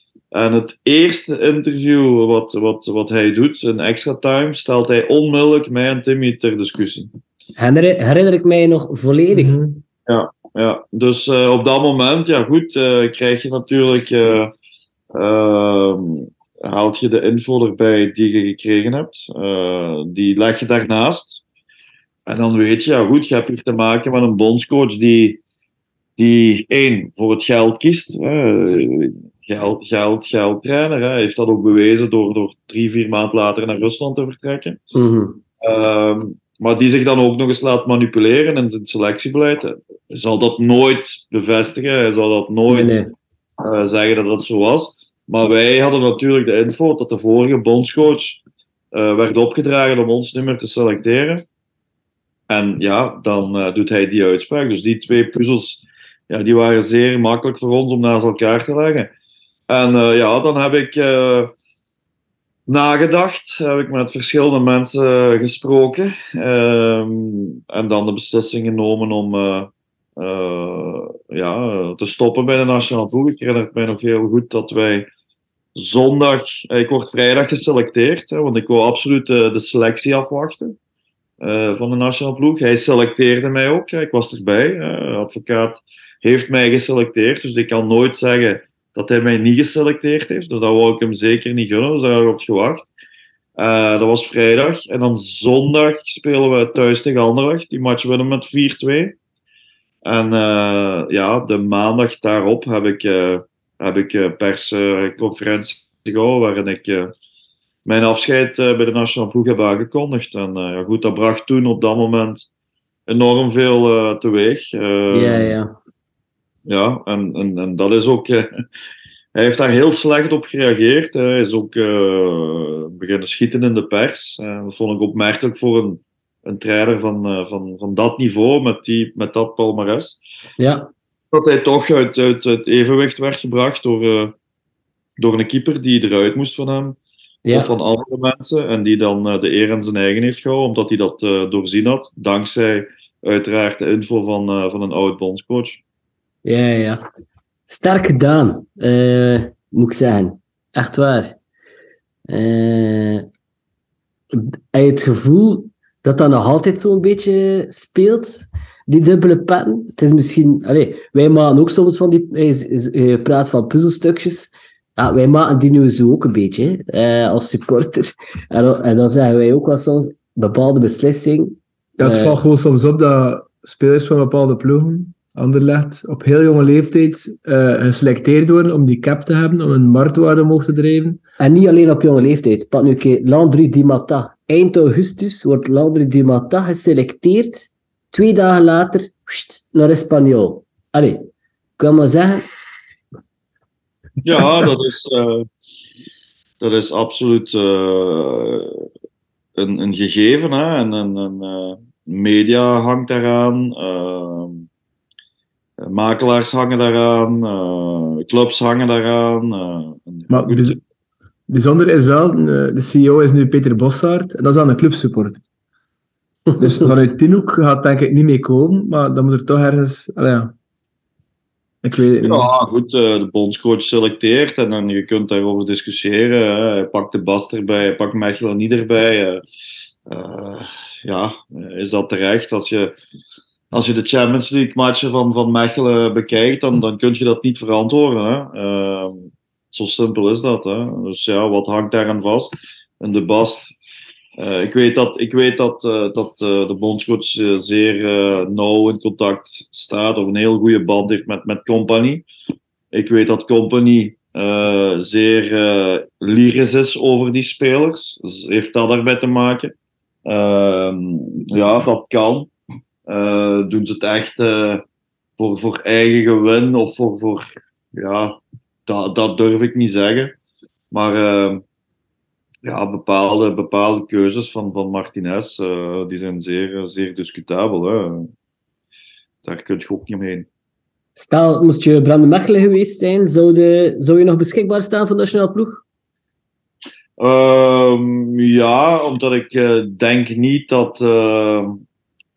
En het eerste interview wat, wat, wat hij doet, in extra time, stelt hij onmiddellijk mij en Timmy ter discussie. Herinner, herinner ik mij nog volledig. Mhm. Ja, ja. dus op dat moment, ja goed, krijg je natuurlijk ehm, haalt je de info erbij die je gekregen hebt. Uh, die leg je daarnaast. En dan weet je, ja goed, je hebt hier te maken met een bondscoach die, die één, voor het geld kiest. Uh, geld, geld, geld trainer. Hij heeft dat ook bewezen door, door drie, vier maanden later naar Rusland te vertrekken. Mm -hmm. uh, maar die zich dan ook nog eens laat manipuleren in zijn selectiebeleid. Hij zal dat nooit bevestigen. Hij zal dat nooit Nee, nee. zeggen dat dat zo was. Maar wij hadden natuurlijk de info dat de vorige bondscoach uh, werd opgedragen om ons nummer te selecteren. En ja, dan uh, doet hij die uitspraak. Dus die twee puzzels ja, die waren zeer makkelijk voor ons om naast elkaar te leggen. En eh, ja, dan heb ik eh, nagedacht, heb ik met verschillende mensen gesproken. Ehm, en dan de beslissing genomen om eh, ja, te stoppen bij de nationale ploeg. Ik herinner mij nog heel goed dat wij zondag, ik word vrijdag geselecteerd, hè, want ik wil absoluut de selectie afwachten van de nationale ploeg. Hij selecteerde mij ook, ik was erbij. advocaat heeft mij geselecteerd, dus ik kan nooit zeggen dat hij mij niet geselecteerd heeft. Dus dat wou ik hem zeker niet gunnen, dus daar heb ik op gewacht. Eh, dat was vrijdag. En dan zondag spelen we thuis tegen Anderlecht. Die match winnen met 4-2. En eh, ja, de maandag daarop heb ik, eh, heb ik persconferentie gehouden waarin ik mijn afscheid bij de nationale ploeg heb aangekondigd. En ja, goed, dat bracht toen op dat moment enorm veel teweeg. Ja, ja. Ja, en, en, en dat is ook. eh, hij heeft daar heel slecht op gereageerd. Hij is ook eh, beginnen schieten in de pers. Eh, dat vond ik opmerkelijk voor een, een trainer van, van, van dat niveau, met, die, met dat palmares. Ja, Dat hij toch uit, uit het evenwicht werd gebracht door, door een keeper die eruit moest van hem. ja. Of van andere mensen. En die dan de eer aan zijn eigen heeft gehouden, omdat hij dat doorzien had. Dankzij uiteraard de info van, van een oud bondscoach. Ja, ja. Sterk gedaan, eh, moet ik zeggen. Echt waar. Eh, heb je het gevoel dat dat nog altijd zo'n beetje speelt, die dubbele petten? Het is misschien... Allee, wij maken ook soms van die... Je, je praat van puzzelstukjes. Ja, wij maken die nu zo ook een beetje, eh, als supporter. En, dan- en dan zeggen wij ook wel soms bepaalde beslissing. Ja, het Eh. valt gewoon soms op dat spelers van bepaalde ploegen, Anderlecht, op heel jonge leeftijd eh, geselecteerd worden om die cap te hebben, om een marktwaarde omhoog te drijven. En niet alleen op jonge leeftijd. Pak nu een keer Landry Di. Eind augustus wordt Landry Di Mata geselecteerd. Twee dagen later wst, naar Espanyol. Allee, ik wil maar zeggen, Ja, dat is, eh, dat is absoluut eh, een, een gegeven. Hè? En, en, en eh, media hangt daaraan. Eh, makelaars hangen daaraan. eh, clubs hangen daaraan. eh, Maar bijz- bijzonder is wel, de CEO is nu Peter Bossaert, en dat is aan een clubsupporter. Dus vanuit die hoek gaat denk ik niet mee komen, maar dan moet er toch ergens... ja. Ik weet het niet. Ja, goed, de bondscoach selecteert en dan je kunt daarover discussiëren. Hè. Pakt de Bast erbij, pakt Mechelen niet erbij. ja, is dat terecht? Als je, als je de Champions League matchen van, van Mechelen bekijkt, dan, dan kun je dat niet verantwoorden. Hè. Eh, zo simpel is dat. Hè. Dus ja, wat hangt daaraan vast? En de Bast... eh, ik weet dat, ik weet dat, eh, dat eh, de bondscoach eh, zeer eh, nauw in contact staat, of een heel goede band heeft met, met Company. Ik weet dat Company eh, zeer eh, lyrisch is over die spelers. Dus heeft dat erbij te maken? Ehm, ja, dat kan. Eh, doen ze het echt eh, voor, voor eigen gewin of voor. voor ja, dat, dat durf ik niet zeggen. Maar ehm, ja, bepaalde, bepaalde keuzes van, van Martinez eh, die zijn zeer, zeer discutabel. Hè. Daar kun je ook niet omheen. stel, moest je Brandon Mechelen geweest zijn, zou, de, zou je nog beschikbaar staan voor de nationale ploeg? Ehm, ja, omdat ik denk niet dat, eh,